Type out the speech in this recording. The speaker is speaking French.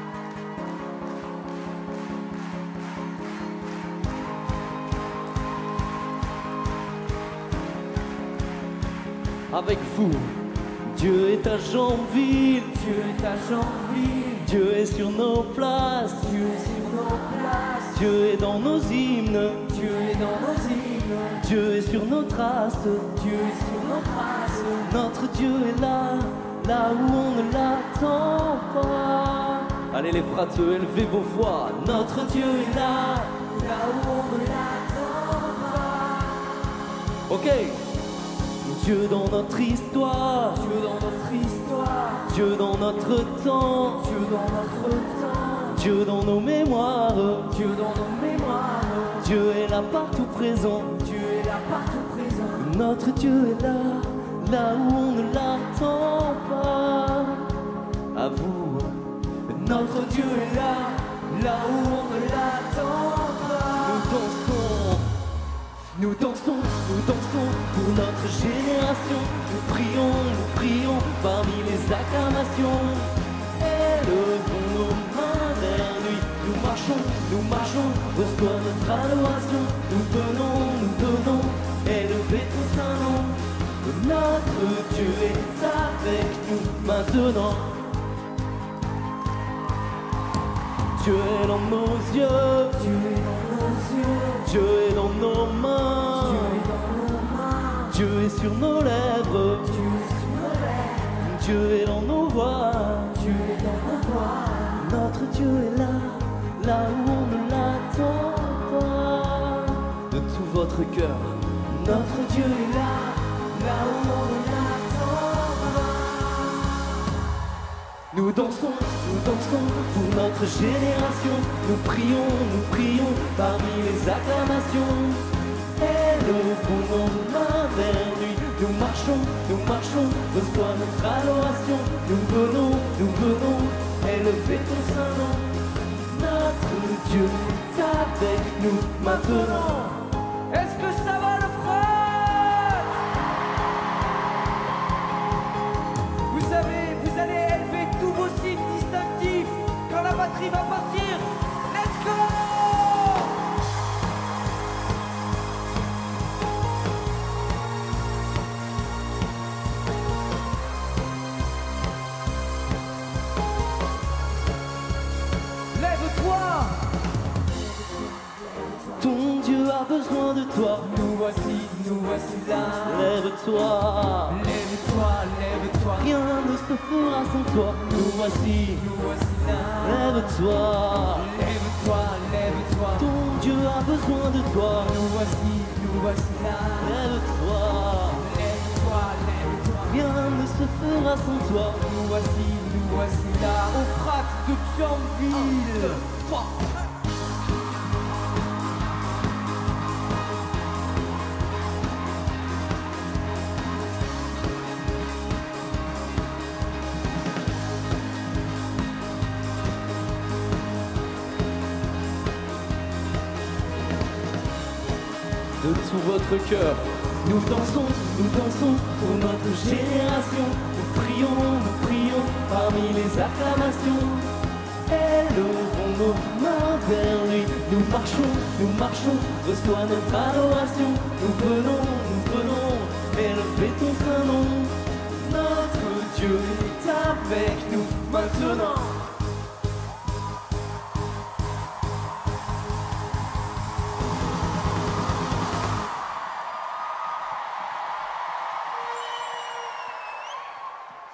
Avec vous, Dieu est à Jeanville, Dieu est à Jeanville, Dieu est sur nos places, Dieu est sur nos places, Dieu est dans nos hymnes, Dieu est dans nos hymnes, Dieu est sur nos traces, Dieu est sur nos traces. notre Dieu est là, là où on ne l'attend pas. Allez les frateux, élevez vos voix, notre Dieu est là, Là où on ne l'attend pas. ok. Dieu dans notre histoire, Dieu dans notre histoire, Dieu dans notre temps, Dieu dans notre temps, Dieu dans nos mémoires, Dieu dans nos mémoires. Dieu est là partout présent, partout présent. notre Dieu est là, là où on ne l'attend pas. À vous, Notre Dieu est là, là où on ne l'attend nous pas. dansons, nous dansons, nous dansons pour notre génération. Nous prions, nous prions parmi les acclamations. Marchons, nous marchons, reçois notre adoration. Nous venons, nous venons, élever ton saint nom. Notre Dieu est avec nous maintenant. Dieu est dans nos yeux, Dieu est dans nos yeux, Dieu est dans nos mains, Dieu est dans nos mains, Dieu est sur nos lèvres, Dieu est sur nos lèvres, Dieu est dans nos voix. Dieu est dans nos voix. Notre Dieu est là, où on ne l'attend pas. De tout votre cœur, notre Dieu est là, Là où on ne l'attend pas. Nous dansons, nous dansons pour notre génération. Nous prions, nous prions parmi les acclamations. Élevons nos mains vers lui. Nous marchons, nous marchons, reçois notre adoration. Nous venons, nous venons, élever ton saint nom. Notre Dieu est avec nous Ton Dieu a besoin de toi. Nous voici, nous voici là. Lève-toi. Lève-toi, lève-toi. Rien ne se fera sans toi. Nous voici. Nous voici là. Lève-toi. Lève-toi, lève-toi. Ton Dieu a besoin de toi. Nous voici, nous voici là. Lève-toi. Lève-toi, lève-toi. Rien ne se fera sans toi. Nous voici, nous voici là. Au frat de Thionville. De tout votre cœur, nous dansons, nous dansons pour notre génération. Nous prions, nous prions parmi les acclamations. Élevons nos mains vers lui. Nous marchons, nous marchons, reçois notre adoration. Nous venons, nous venons, élever ton saint nom. Notre Dieu est avec nous maintenant.